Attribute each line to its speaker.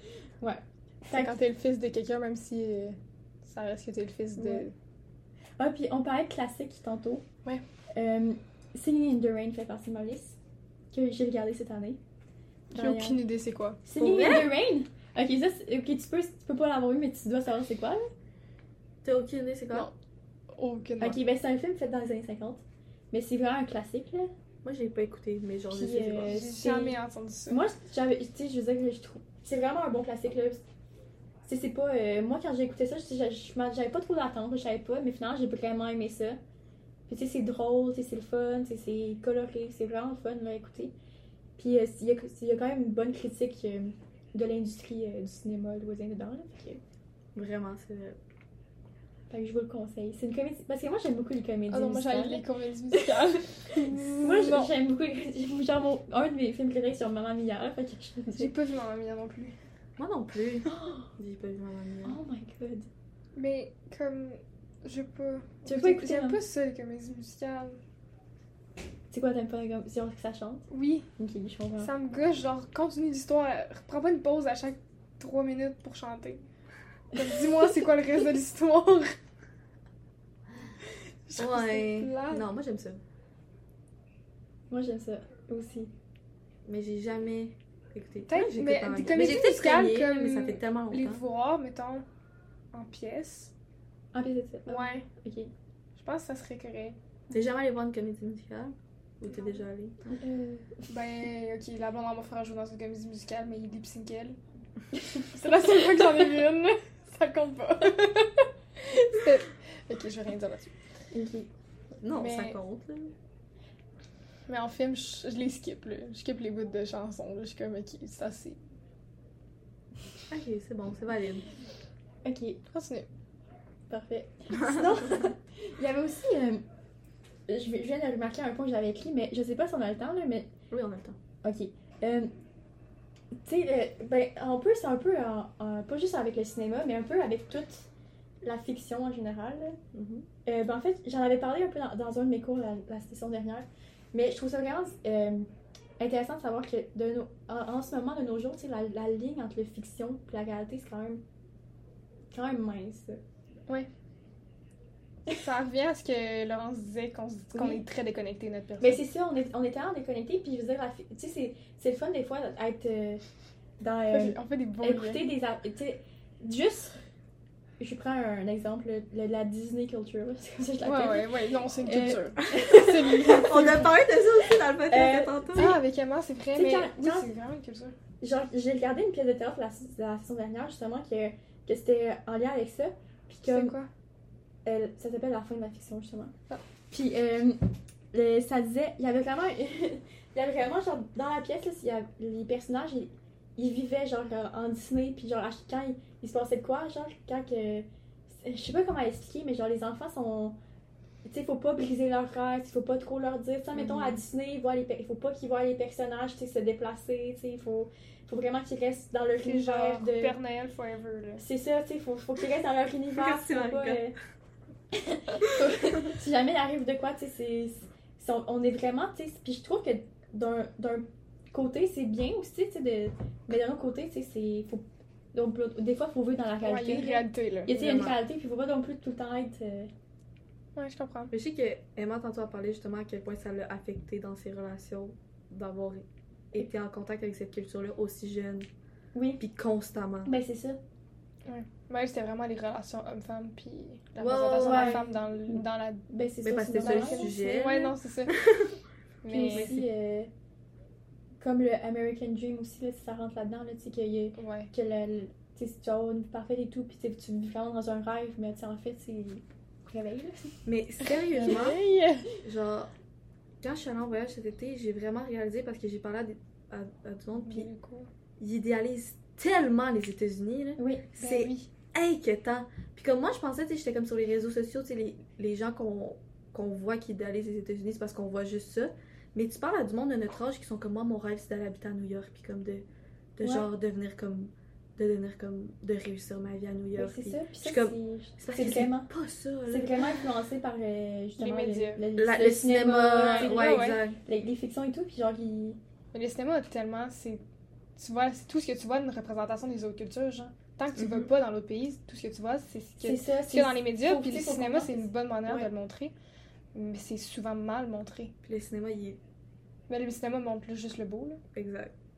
Speaker 1: Fait que quand t'es le fils de quelqu'un, même si euh, ça reste que t'es le fils de.
Speaker 2: Ouais. Ah, puis on parlait de classique tantôt.
Speaker 1: Ouais.
Speaker 2: Euh, Singing in the Rain fait partie de ma liste que j'ai regardé cette année.
Speaker 1: J'ai
Speaker 2: Genre,
Speaker 1: aucune idée c'est quoi.
Speaker 2: Singing
Speaker 3: Pour
Speaker 2: in the Rain? Ok, ça, c'est- ok, tu peux, tu peux pas l'avoir vu, mais tu dois savoir c'est quoi, là.
Speaker 3: T'as aucune idée, c'est quoi?
Speaker 1: Non. Aucune.
Speaker 2: Ok, ben c'est un film fait dans les années 50. Mais c'est vraiment un classique, là.
Speaker 3: Moi, j'ai pas écouté, mais genre, je
Speaker 2: Puis,
Speaker 3: sais c'est
Speaker 2: euh,
Speaker 3: quoi.
Speaker 1: J'ai
Speaker 2: c'est-
Speaker 1: jamais entendu ça.
Speaker 2: Moi, j'avais, tu sais, je veux dire que je trouve. C'est vraiment un bon classique, là. Tu sais, c'est pas. euh, moi, quand j'ai écouté ça, je- je- je m'en- j'avais pas trop d'attente, je savais pas, mais finalement, j'ai vraiment aimé ça. Puis, tu sais, c'est drôle, tu sais, c'est le fun, tu sais, c'est coloré, c'est vraiment le fun, là, écouter. Puis, euh, il y, a- il y a quand même une bonne critique euh, de l'industrie euh, du cinéma loisien dedans, là. Fait que-
Speaker 3: Vraiment, c'est vrai.
Speaker 2: Fait que je vous le conseille. C'est une comédie. Parce que moi, j'aime beaucoup les comédies.
Speaker 1: Ah non, moi j'aime
Speaker 2: musicales.
Speaker 1: les comédies musicales.
Speaker 2: Moi, j'-
Speaker 1: non.
Speaker 2: j'aime beaucoup. les- Genre, mon- un de mes films préférés, c'est sur Maman Mia. Fait que je-
Speaker 1: J'ai pas vu Maman Mia non plus.
Speaker 3: Moi non plus. J'ai pas vu hein. Mamma Mia.
Speaker 1: Ah,
Speaker 2: Oh my god.
Speaker 1: Mais comme. Je peux.
Speaker 2: Tu veux pas écouter,
Speaker 1: J'aime
Speaker 2: hein?
Speaker 1: pas ça, les comédies musicales.
Speaker 2: C'est quoi, t'aimes pas la composition que ça chante?
Speaker 1: Oui,
Speaker 2: Ok, je comprends.
Speaker 1: ça me gâche, genre, continue l'histoire. Reprends pas une pause à chaque 3 minutes pour chanter. Comme, dis-moi, c'est quoi le reste de l'histoire? Je trouve ça
Speaker 3: Ouais.
Speaker 1: plate.
Speaker 3: Non, moi j'aime ça.
Speaker 2: Moi, j'aime ça aussi.
Speaker 3: Mais j'ai jamais écouté.
Speaker 1: Peut-être,
Speaker 3: Ouais, j'écoute
Speaker 1: mais
Speaker 3: Mamma
Speaker 1: des
Speaker 3: Mia.
Speaker 1: comédies
Speaker 3: j'ai peut-être
Speaker 1: musicales
Speaker 3: traîné, là,
Speaker 1: comme
Speaker 3: mais ça fait tellement
Speaker 1: Les
Speaker 3: longtemps.
Speaker 1: voir, mettons, en pièces.
Speaker 2: Ah, puis c'est ça.
Speaker 1: Ouais.
Speaker 2: Ok.
Speaker 1: Je pense que ça serait correct.
Speaker 3: T'es jamais allé voir une comédie musicale Ou t'es déjà allé
Speaker 2: Euh,
Speaker 1: Ben, ok, la blonde à mon frère joue dans une comédie musicale, mais il lip elle. C'est la seule fois que j'en ai vu une. Ça compte pas. C'est- ok, je vais rien dire là-dessus.
Speaker 2: ok.
Speaker 3: Non,
Speaker 1: Mais-
Speaker 3: ça compte là.
Speaker 1: Mais en film, je, je les skip, là. Je skip les bouts de chansons, là. Je suis comme, ok, ça c'est.
Speaker 3: Ok, c'est bon, c'est valide.
Speaker 2: Ok,
Speaker 1: Continue.
Speaker 2: parfait. Sinon, il y avait aussi. euh, je, vais- je viens de remarquer un point que j'avais écrit, mais je sais pas si on a le temps, là, mais
Speaker 3: Oui, on a le temps.
Speaker 2: Ok. Euh, tu sais, le- ben, on peut, c'est un peu, en- en- pas juste avec le cinéma, mais un peu avec toute la fiction en général. là.
Speaker 3: Mhm.
Speaker 2: Euh, ben, en fait, j'en avais parlé un peu dans, dans un de mes cours la, la session dernière, mais je trouve ça vraiment euh, intéressant de savoir que de nos- en, en ce moment, de nos jours, tu sais, la, la ligne entre le fiction et la réalité, c'est quand même, quand même mince.
Speaker 1: Ça revient à ce que Laurence disait, qu'on se- qu'on
Speaker 2: Oui.
Speaker 1: est très déconnecté, notre personne.
Speaker 2: Mais c'est ça, on est, on est tellement déconnecté, puis je veux dire, la fi- tu sais, c'est- c'est le fun des fois d'être euh, dans.
Speaker 1: On
Speaker 2: euh,
Speaker 1: fait- on fait des bons liens.
Speaker 2: écouter des ar- tu sais, juste je prends un exemple le- la Disney culture là, c'est comme ça que je
Speaker 1: Ouais,
Speaker 2: l'appelle
Speaker 1: ouais, ouais. Non, c'est une
Speaker 2: Euh,
Speaker 1: culture. C'est une culture.
Speaker 3: On a parlé de ça aussi dans le podcast
Speaker 2: Euh,
Speaker 3: de tantôt.
Speaker 1: Ah, avec Emma, c'est vrai,
Speaker 2: Tu sais,
Speaker 1: mais.
Speaker 2: quand-
Speaker 1: Oui,
Speaker 2: quand-
Speaker 1: c'est vraiment une culture.
Speaker 2: genre j'ai regardé une pièce de théâtre la, la saison dernière justement que, que c'était en lien avec ça puis
Speaker 1: C'est
Speaker 2: comme
Speaker 1: quoi?
Speaker 2: euh, ça s'appelle la fin de la fiction justement
Speaker 1: Ah.
Speaker 2: puis euh, le- ça disait il y avait vraiment il y avait vraiment genre dans la pièce là, il y a- les personnages ils, ils vivaient genre euh, en Disney puis genre à chaque- quand il, il se passait de quoi genre quand que je sais pas comment expliquer mais genre les enfants sont tu sais faut pas briser leurs rêves il faut pas trop leur dire ça mettons
Speaker 3: Mhm.
Speaker 2: à Disney ils voient les pe- il faut pas qu'ils voient les personnages tu sais se déplacer tu sais il faut faut vraiment qu'ils restent dans leur
Speaker 1: C'est
Speaker 2: univers
Speaker 1: genre
Speaker 2: de
Speaker 1: Père Noël Forever, là.
Speaker 2: c'est ça, tu sais, faut, faut qu'ils restent dans leur univers.
Speaker 3: Merci,
Speaker 2: faut pas,
Speaker 3: Marika.
Speaker 2: euh, faut- si jamais il arrive de quoi, tu sais, c'est- c'est- on, on est vraiment, tu sais, puis je trouve que d'un d'un côté, c'est bien aussi, tu sais, de- mais d'un autre côté, tu sais, c'est... faut- donc, l'autre- Des fois, faut vivre dans la
Speaker 1: Ouais, il y a
Speaker 2: réalité.
Speaker 1: une
Speaker 2: là.
Speaker 1: réalité, là.
Speaker 2: il y a tu sais, une
Speaker 3: Vraiment.
Speaker 2: réalité, puis faut pas non plus tout le temps être... euh,
Speaker 1: Ouais, je comprends.
Speaker 3: Mais je sais que Emma tantôt a parlé justement à quel point ça l'a affecté dans ses relations d'avoir été en contact avec cette culture-là aussi jeune,
Speaker 2: Oui,
Speaker 3: puis constamment.
Speaker 2: ben c'est ça.
Speaker 1: Mais elle, c'était vraiment les relations homme-femme, puis la
Speaker 3: Ouais,
Speaker 1: représentation de
Speaker 2: ouais.
Speaker 1: la femme dans, le- dans la.
Speaker 2: Ben c'est
Speaker 3: Mais
Speaker 2: ça.
Speaker 3: parce que
Speaker 2: c'est
Speaker 3: c'est
Speaker 2: dans la
Speaker 3: ça le
Speaker 2: réalité.
Speaker 3: sujet.
Speaker 1: Ouais, non, c'est ça.
Speaker 2: Puis
Speaker 1: Mais.
Speaker 2: aussi, euh, comme le American Dream aussi, là, ça rentre là-dedans, là, tu sais, qu'il y a...
Speaker 1: Ouais.
Speaker 2: que le, le- tu sais, si tu as une vie parfaite et tout, puis tu sais, tu vis vraiment dans un rêve, mais tu sais, en fait, c'est réveil. là.
Speaker 3: Mais
Speaker 2: Hein?
Speaker 3: sérieusement,
Speaker 1: Hey!
Speaker 3: genre, quand je suis allée en voyage cet été, j'ai vraiment réalisé parce que j'ai parlé à, des- à- à du monde, puis
Speaker 1: Puis, du coup,
Speaker 3: ils idéalisent tellement les États-Unis, là.
Speaker 2: Oui.
Speaker 1: ben
Speaker 3: C'est
Speaker 1: oui.
Speaker 3: inquiétant. Puis comme moi, je pensais, tu sais, j'étais comme sur les réseaux sociaux, tu sais, les, les gens qu'on qu'on voit qui idéalisent les États-Unis, c'est parce qu'on voit juste ça. Mais tu parles à du monde de notre âge qui sont comme moi, mon rêve, c'est d'aller habiter à New York, puis comme de, de
Speaker 2: Ouais.
Speaker 3: genre devenir comme, de devenir comme, de réussir ma vie à New
Speaker 2: Oui,
Speaker 3: York.
Speaker 2: c'est
Speaker 3: puis-
Speaker 2: ça. Puis ça,
Speaker 3: suis
Speaker 2: c'est
Speaker 3: C'est parce
Speaker 2: c'est
Speaker 3: que
Speaker 2: vraiment-
Speaker 3: c'est pas ça, là.
Speaker 2: c'est vraiment influencé par euh, justement
Speaker 1: Les médias.
Speaker 2: Le, le-
Speaker 3: La-
Speaker 2: le cinéma,
Speaker 1: ouais,
Speaker 2: tu sais,
Speaker 3: ouais,
Speaker 1: ouais.
Speaker 3: exact.
Speaker 2: les, les fictions et tout, puis genre, il...
Speaker 1: Mais le cinéma, tellement. c'est Tu vois, c'est tout ce que tu vois, une représentation des autres cultures, genre. Tant que tu vas
Speaker 3: Mhm.
Speaker 1: pas dans l'autre pays, tout ce que tu vois, c'est ce que
Speaker 2: c'est ça.
Speaker 1: ce qu'il y a dans les médias,
Speaker 2: faut-
Speaker 1: puis le
Speaker 2: faut
Speaker 1: cinéma,
Speaker 2: comprendre
Speaker 1: c'est
Speaker 2: que
Speaker 1: une
Speaker 2: c'est-
Speaker 1: bonne manière de
Speaker 2: ouais.
Speaker 1: le montrer. Mais c'est souvent mal montré.
Speaker 3: Puis le cinéma, il est
Speaker 1: Mais le cinéma montre juste le beau, là.
Speaker 3: exact.